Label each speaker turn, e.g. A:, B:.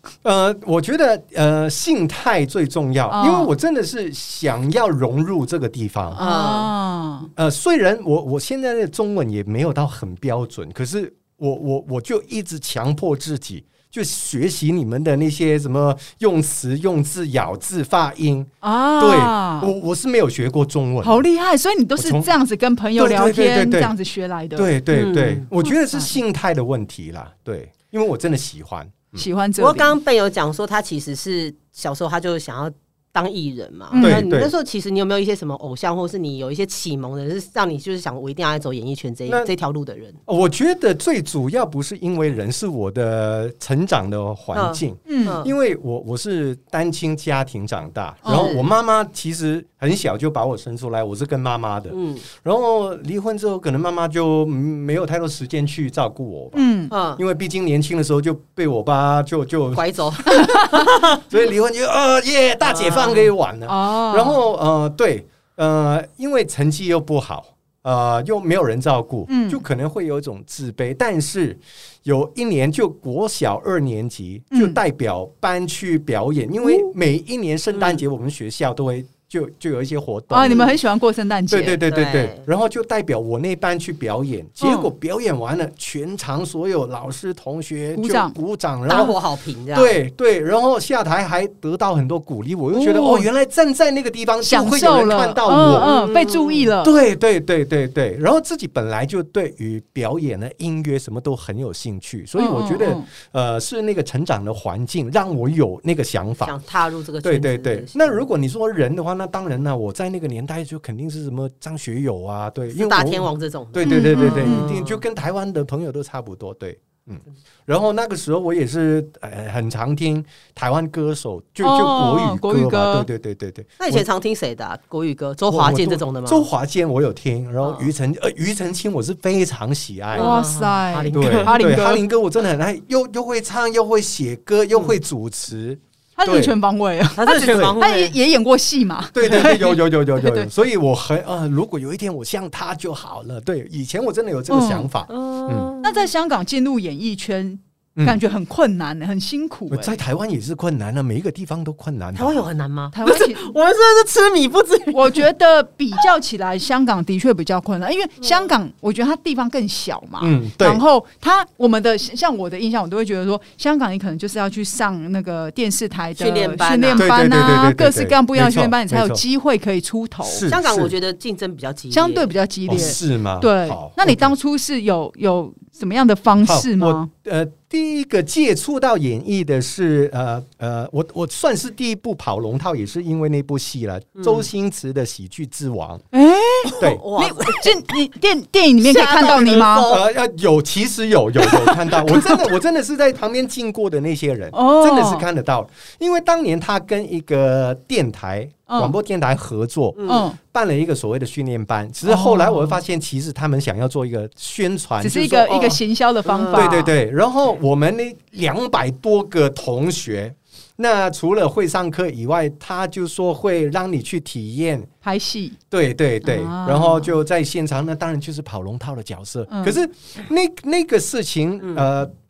A: 呃，我觉得呃，心态最重要，
B: 哦
A: 因为我真的是想要融入这个地方。
B: 啊，
A: 呃，虽然我我现在的中文也没有到很标准，可是我我我就一直强迫自己，就学习你们的那些什么用词、用字、咬字、发音。
B: 啊，
A: 对，我我是没有学过中文，
B: 好厉害！所以你都是
A: 我从
B: 这样子跟朋友聊
A: 对对对对
B: 天，
A: 对
B: 这样子学来的。，
A: 对对对，
C: 嗯
A: 我觉得是
B: 哇塞
A: 心态的问题啦。对，因为我真的喜欢。
B: 喜欢这
C: 不
B: 里。
C: 过刚刚贝有讲说，他其实是小时候他就想要当艺人嘛。
B: 嗯
C: 那
A: 对
C: 你
A: 对
C: 那时候其实你有没有一些什么偶像，或是你有一些启蒙的人，是让你就是想我一定要来走演艺圈这一
A: 那
C: 这条路的人？
A: 我觉得最主要不是因为人，是我的成长的环
C: 嗯
A: 境。
B: 嗯
C: 嗯
A: 因为我我是单亲家庭长大，然后我妈妈其实很小就把我生出来，我是跟妈妈的。
C: 嗯
A: 然后离婚之后，可能妈妈就嗯没有太多时间去照顾我吧，
B: 嗯，
C: 嗯，
A: 因为毕竟年轻的时候就被我爸就就，
C: 拐走，
A: 所以离婚就呃耶大解
C: 啊
A: 放给晚了。
B: 哦，
A: 嗯然后呃对呃，因为成绩又不好。呃，又没有人照顾，
B: 嗯
A: 就可能会有一种自卑。但是有一年，就国小二年级
B: 嗯
A: 就
B: 哦
A: 代表班去表演，因为每一年圣诞节我们学校都会就就有一些活动。
B: 啊，你们很喜欢过圣诞节，
A: 对对对对对
C: 对，
A: 然后就代表我那班去表演，结
B: 哦
A: 果表演完了，全场所有老师同学
B: 鼓
A: 就
B: 掌
A: 鼓掌，然
C: 大
A: 后
C: 获好评这样。，
A: 对对，然后下台还得到很多鼓励，我就觉得
B: 哦
A: 哦原来站在那个地方就
B: 享
A: 会有
B: 受
A: 人
B: 了，
A: 看到我。
B: 嗯嗯，被注意了，
A: 对对对对对，然后自己本来就对于表演的音乐什么都很有兴趣，所以我觉得、
B: 嗯嗯嗯
A: 呃是那个成长的环境让我有那个想法。
C: 想踏入这个圈
A: 对
C: 子。
A: 对对，那如果你说人的话，那当然了，我在那个年代就肯定是什么张学友啊，对，因为
C: 四大
A: 我
C: 天王这种，
A: 对对对对对，
B: 嗯
A: 一定就跟台湾的朋友都差不多，对。嗯，然后那个时候我也是呃很常听台湾歌手，就就国
B: 哦
A: 语
B: 国语
A: 歌嘛，
B: 歌
A: 对对对对对。
C: 那以前常听谁的啊国语歌？周华健这种的吗？
A: 周华健我有听，然
B: 哦
A: 后
C: 嗯
A: 庾澄呃庾澄庆我是非常喜爱的，
B: 哇塞
C: 哈林
A: 对
C: 哥
A: 哎对
B: 哦 哈林哥
A: 哈林哥我真的很爱，又又会唱又会写歌又会主持，
B: 他
A: 对
B: 是全方位啊，
C: 他是全方
B: 他
A: 哎
B: 也
C: 位，
B: 也演过戏嘛，
A: 对 对对，有有有有有
B: 对
A: 有，所以我很呃，如果有一天我像他就好了。对，以前我真的有这个想法，
C: 嗯，
B: 那在香港进入演艺圈，
A: 嗯
B: 感觉很困难，很辛苦欸
A: 呃在台湾也是困难啊，每一个地方都困难。
C: 台湾有，很难吗？
B: 台湾 其
C: 我们是不是吃米不知
B: 我觉得比较起来，香港的确比较困难，因为香港我觉得它地方更小嘛，
A: 嗯，对
B: 然，后他我们的像我的印象，我都会觉得说，香港你可能就是要去上那个电视台的
C: 训练班啊
B: 训练班
A: 对对对对对对
B: 各式各样不一样的训练班，
A: 没
B: 你
A: 错
B: 才有机会可以出头，
A: 是
C: 香港
A: 是
C: 我觉得竞争比较激烈，
B: 相对比较激
A: 哦
B: 烈。
A: 是吗？
B: 对
A: 好，
B: 那你
A: OK
B: 当初是有有什么样的方式
A: 好
B: 吗？
A: 我呃，第一个接触到演艺的是呃呃，我我算是第一部跑龙套，也是因为那部戏了，
C: 嗯
A: 周星驰的《喜剧之王》
B: 哎，
A: 对。
C: 哦哇
B: 你进你电电影里面可以看到你
C: 吓
B: 吗
C: 到？
A: 呃，呃有，其实有有有看 到，我真的我真的是在旁边经过的那些人，
B: 哦
A: 真的是看得到，因为当年他跟一个电台
B: 嗯
A: 广播电台合作，
B: 嗯，
A: 办了一个所谓的训练班，只是后来我会发现，其实他们想要做一个宣传，
B: 只是
A: 就
B: 一个
A: 说哦
B: 一个行销的方法。
A: 嗯对对，对，然后我们那两百多个同学，那除了会上课以外，他就说会让你去体验。
B: 拍戏
A: 对对对，
B: 啊
A: 然后就在现场，那当然就是跑龙套的角色。
B: 嗯
A: 可是那那个事情，
C: 嗯
A: 呃，